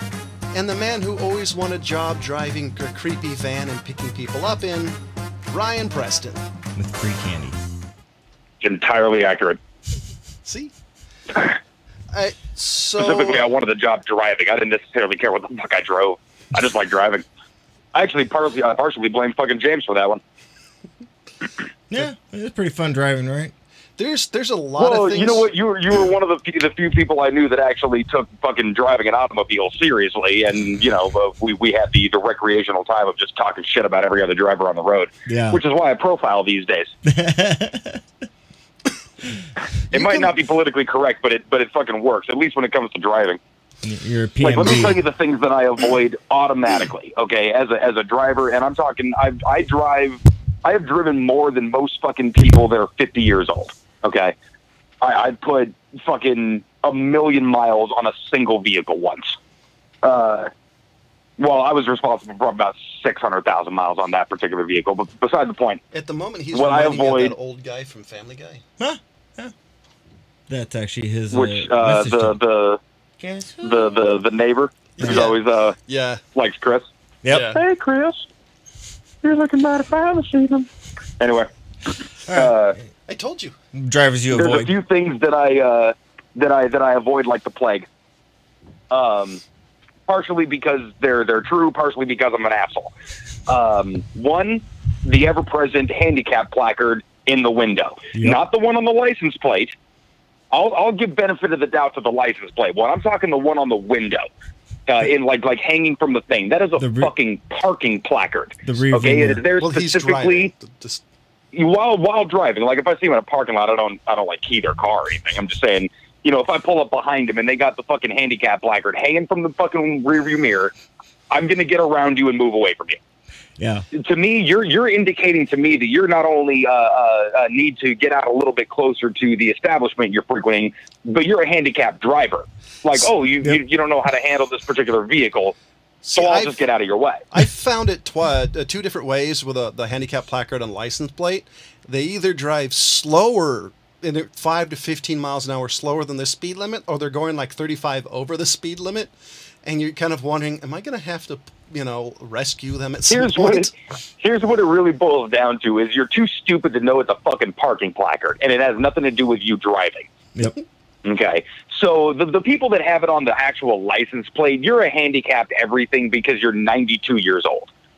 and the man who always wanted a job driving a creepy van and picking people up in, Ryan Preston. with free candy. entirely accurate. See? I, so Specifically, I wanted the job driving. I didn't necessarily care what the fuck I drove. I just like driving. I actually partially, I partially blame fucking James for that one. Yeah, it's pretty fun driving, right? There's there's a lot Well, of things. you know what? You were you were one of the few, the few people I knew that actually took fucking driving an automobile seriously, and you know uh, we we had the the recreational time of just talking shit about every other driver on the road. Yeah. Which is why I profile these days. it You might can- not be politically correct, but it but it fucking works. At least when it comes to driving. You're a Like, let me tell you the things that I avoid automatically. Okay, as a as a driver, and I'm talking, I I drive, I have driven more than most fucking people that are 50 years old. Okay, I, I put fucking a million miles on a single vehicle once. Uh, well, I was responsible for about 600,000 miles on that particular vehicle, but beside the point. At the moment, he's What I reminding me of avoid- that old guy from Family Guy. Huh? Yeah. That's actually his. Which uh, uh, the, the the the the neighbor who's Yeah. always uh Yeah. likes Chris. Yep. Yeah. Hey, Chris. You're looking mighty fine this evening. Anyway, uh, I told you. Drivers you there's a few things that I uh, that I that I avoid like the plague. Um, partially because they're they're true, partially because I'm an asshole. Um, one, the ever-present handicap placard in the window, Yep. not the one on the license plate. I'll I'll give benefit of the doubt to the license plate. Well, I'm talking the one on the window. Uh, in like like hanging from the thing. That is a re- fucking parking placard. The rear okay, view it is mirror. there he's specifically driving. While while driving, like if I see him in a parking lot, I don't I don't like key their car or anything. I'm just saying, you know, if I pull up behind him and they got the fucking handicap placard hanging from the fucking rearview mirror, I'm gonna get around you and move away from you. Yeah. To me, you're you're indicating to me that you're not only uh, uh, uh, need to get out a little bit closer to the establishment you're frequenting, but you're a handicapped driver. Like, oh, you you, you don't know how to handle this particular vehicle, so I'll I've- just get out of your way. I found it twi- uh, two different ways with a, the handicap placard and license plate. They either drive slower, in five to fifteen miles an hour slower than the speed limit, or they're going like thirty-five over the speed limit, and you're kind of wondering, am I going to have to, you know, rescue them at some here's what point? it, here's what it really boils down to is you're too stupid to know it's a fucking parking placard and it has nothing to do with you driving Yep. okay so the, the people that have it on the actual license plate you're a handicapped everything because you're 92 years old